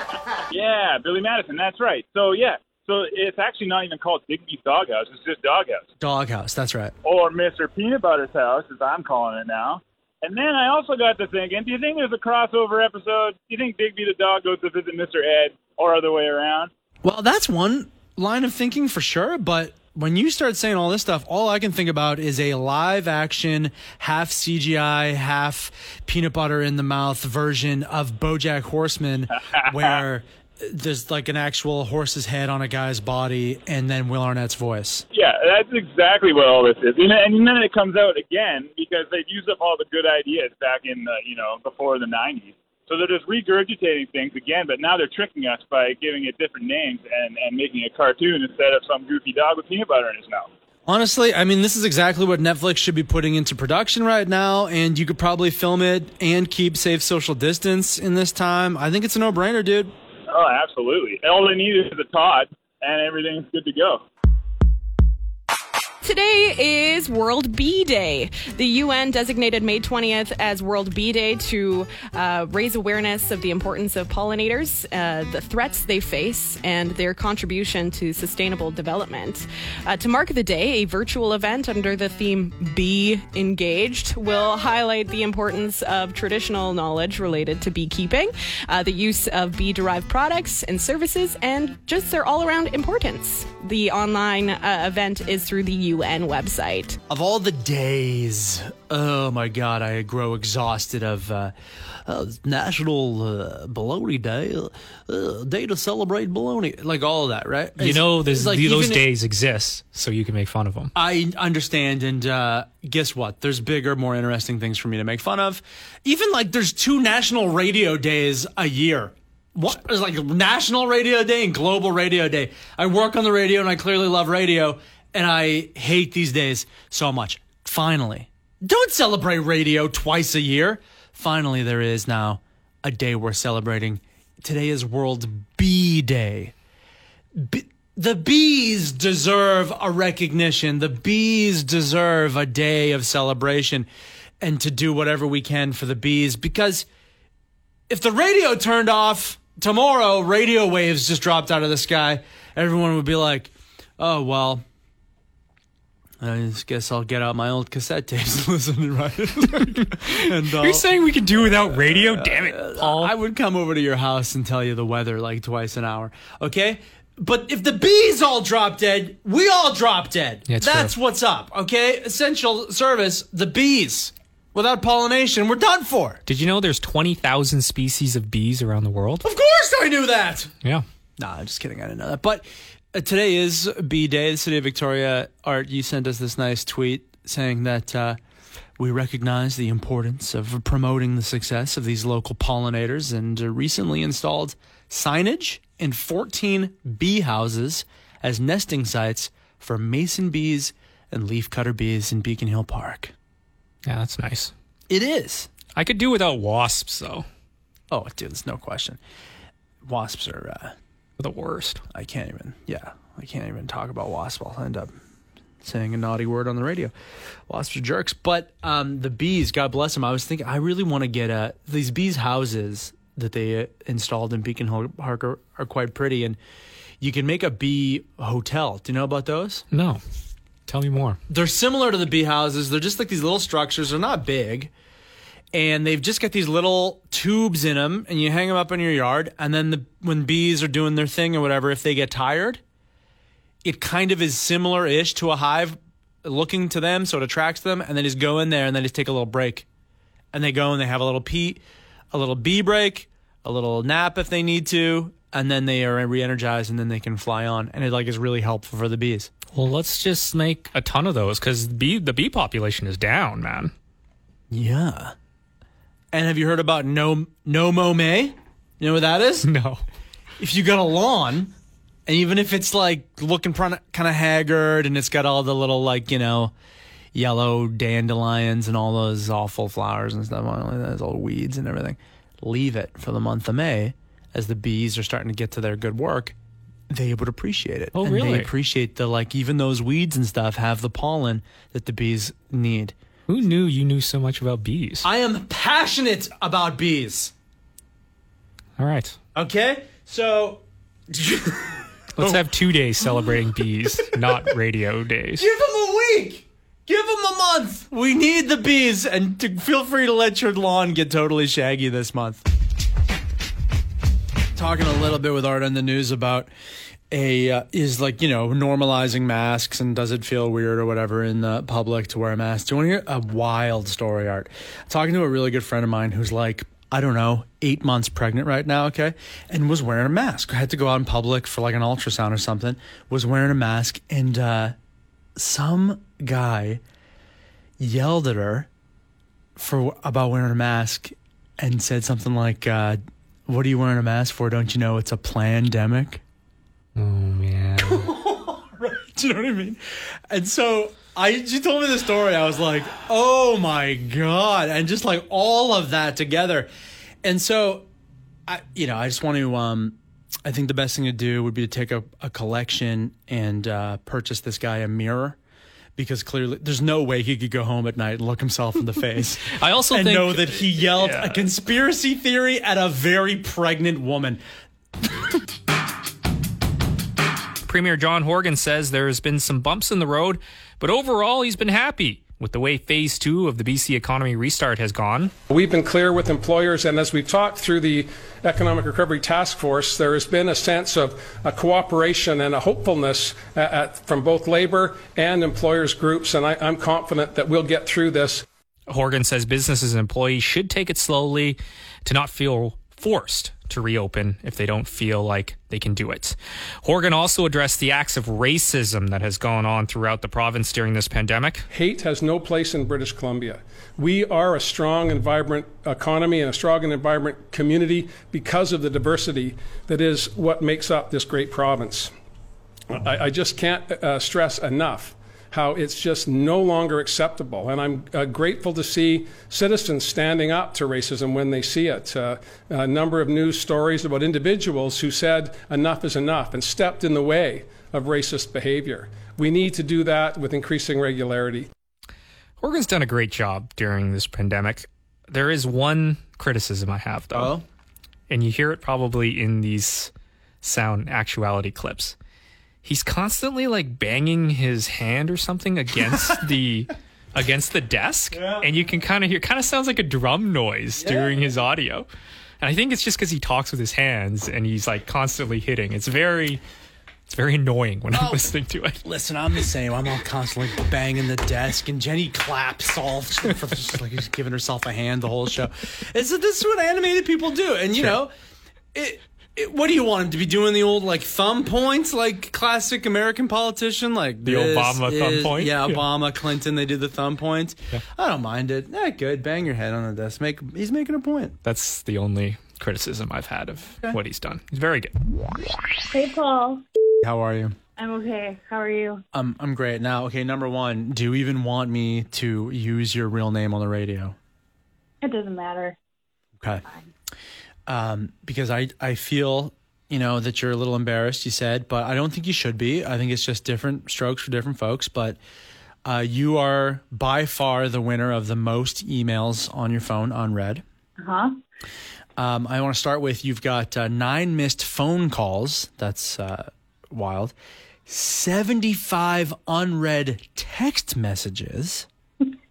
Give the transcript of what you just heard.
Yeah, Billy Madison. That's right. So, yeah. So it's actually not even called Digby's Doghouse. It's just Doghouse. Doghouse, that's right. or Mr. Peanut Butter's house, as I'm calling it now. And then I also got to thinking, do you think there's a crossover episode? Do you think Digby the dog goes to visit Mr. Ed or other way around? Well, that's one line of thinking for sure, but when you start saying all this stuff, all I can think about is a live action, half CGI, half peanut butter in the mouth version of Bojack Horseman, where there's like an actual horse's head on a guy's body and then Will Arnett's voice. Yeah, that's exactly what all this is. And, and then it comes out again because they've used up all the good ideas back in the, you know, before the 90s. So they're just regurgitating things again, but now they're tricking us by giving it different names and, and making a cartoon instead of some goofy dog with peanut butter in his mouth. Honestly, I mean, this is exactly what Netflix should be putting into production right now, and you could probably film it and keep safe social distance in this time. I think it's a no brainer, dude. Oh, absolutely. All they need is a Todd, and everything's good to go. Today is World Bee Day. The UN designated May 20th as World Bee Day to uh, raise awareness of the importance of pollinators, uh, the threats they face, and their contribution to sustainable development. Uh, to mark the day, a virtual event under the theme Bee Engaged will highlight the importance of traditional knowledge related to beekeeping, uh, the use of bee derived products and services, and just their all around importance. The online uh, event is through the UN website. Of all the days, oh my god, I grow exhausted of uh, uh, National uh, Baloney Day, uh, day to celebrate baloney, like all of that, right? You It's- know, there's, like those even- days exist, so you can make fun of them. I understand, and uh, guess what? There's bigger, more interesting things for me to make fun of. Even like there's two national radio days a year. What there's like National Radio Day and Global Radio Day. I work on the radio, and I clearly love radio, and I hate these days so much. Finally, don't celebrate radio twice a year. Finally, there is now a day we're celebrating. Today is World Bee Day the bees deserve a recognition. The bees deserve a day of celebration and to do whatever we can for the bees because if the radio turned off tomorrow, radio waves just dropped out of the sky, everyone would be like, oh, well, I just guess I'll get out my old cassette tapes and listen to right. and, uh, You're saying we can do without radio? Damn it, Pol. I would come over to your house and tell you the weather like twice an hour. Okay? But if the bees all drop dead, we all drop dead. Yeah, it's That's what's up. Okay? Essential service, the bees. Without pollination, we're done for. Did you know there's 20,000 species of bees around the world? Of course I knew that. Yeah. Nah, I'm just kidding. I didn't know that. But uh, today is Bee Day. The city of Victoria, Art, you sent us this nice tweet saying that uh, we recognize the importance of promoting the success of these local pollinators and uh, recently installed signage in 14 bee houses as nesting sites for mason bees and leafcutter bees in Beacon Hill Park. Yeah, that's nice. It is. I could do without wasps, though. Oh, dude, there's no question. Wasps are. Uh, The worst. I can't even. Yeah, I can't even talk about wasps. I'll end up saying a naughty word on the radio. Wasps are jerks. But um, the bees, God bless them. I was thinking, I really want to get uh, these bees houses that they uh, installed in Beacon Hill Park are, are quite pretty, and you can make a bee hotel. Do you know about those? No. Tell me more. They're similar to the bee houses. They're just like these little structures. They're not big. And they've just got these little tubes in them, and you hang them up in your yard. And then the, when bees are doing their thing or whatever, if they get tired, it kind of is similar ish to a hive looking to them. So it attracts them. And they just go in there and then just take a little break. And they go and they have a little pee, a little bee break, a little nap if they need to. And then they are re energized and then they can fly on. And it like is really helpful for the bees. Well, let's just make a ton of those because bee, the bee population is down, man. Yeah. And have you heard about no no Mow May? You know what that is? No. If you got a lawn, and even if it's like looking kind of haggard, and it's got all the little like you know yellow dandelions and all those awful flowers and stuff on it, those old weeds and everything, leave it for the month of May as the bees are starting to get to their good work. They would appreciate it. Oh, and really? They appreciate the like even those weeds and stuff have the pollen that the bees need. Who knew you knew so much about bees? I am passionate about bees. All right. Okay, so Let's have two days celebrating bees, not radio days. give them a week, give them a month. We need the bees, and to, feel free to let your lawn get totally shaggy this month. Talking a little bit with Art on the news about a uh, is like you know normalizing masks and does it feel weird or whatever in the public to wear a mask. Do you want to hear a wild story, Art? Talking to a really good friend of mine who's like I don't know eight months pregnant right now, okay, and was wearing a mask. I had to go out in public for like an ultrasound or something. Was wearing a mask and uh, some guy yelled at her for about wearing a mask and said something like, uh, "What are you wearing a mask for? Don't you know it's a pandemic?" Oh, man. Do you know what I mean? And so I, she told me the story. I was like, oh my god, and just like all of that together. And so, I, you know, I just want to. Um, I think the best thing to do would be to take a, a collection and uh, purchase this guy a mirror because clearly there's no way he could go home at night and look himself in the face. I also and think- know that he yelled Yeah. a conspiracy theory at a very pregnant woman. Premier John Horgan says there's been some bumps in the road, but overall he's been happy with the way phase two of the BC economy restart has gone. We've been clear with employers, and as we've talked through the Economic Recovery Task Force, there has been a sense of a cooperation and a hopefulness uh, at, from both labor and employers groups, and I, I'm confident that we'll get through this. Horgan says businesses and employees should take it slowly to not feel forced to reopen if they don't feel like they can do it. Horgan also addressed the acts of racism that has gone on throughout the province during this pandemic. Hate has no place in British Columbia. We are a strong and vibrant economy and a strong and vibrant community because of the diversity that is what makes up this great province. I, I just can't uh, stress enough how it's just no longer acceptable. And I'm uh, grateful to see citizens standing up to racism when they see it. Uh, a number of news stories about individuals who said enough is enough and stepped in the way of racist behavior. We need to do that with increasing regularity. Horgan's done a great job during this pandemic. There is one criticism I have, though. And you hear it probably in these sound actuality clips. He's constantly like banging his hand or something against the against the desk and you can kind of hear kind of sounds like a drum noise during his audio. And I think it's just cuz he talks with his hands and he's like constantly hitting. It's very it's very annoying when I'm oh. listening to it. Listen, I'm the same. I'm all constantly banging the desk, and Jenny claps all for just like she's giving herself a hand the whole show. It's this is what animated people do, and you know, it, it. What do you want him to be doing? The old like thumb points, like classic American politician, like The this Obama thumb is- point? Yeah, Yeah. Obama, Clinton, they do the thumb points. I don't mind it. Yeah, good. Bang your head on the desk. Make he's making a point. That's the only criticism I've had of what he's done. He's very good. Hey, Paul. How are you? I'm okay. How are you? I'm I'm great. Now, okay, number one, do you even want me to use your real name on the radio? It doesn't matter. Okay. Um, because I I feel you know that you're a little embarrassed. You said, but I don't think you should be. I think it's just different strokes for different folks. But uh, you are by far the winner of the most emails on your phone unread. Huh? Um, I want to start with you've got uh, nine missed phone calls. That's uh, wild. 75 unread text messages.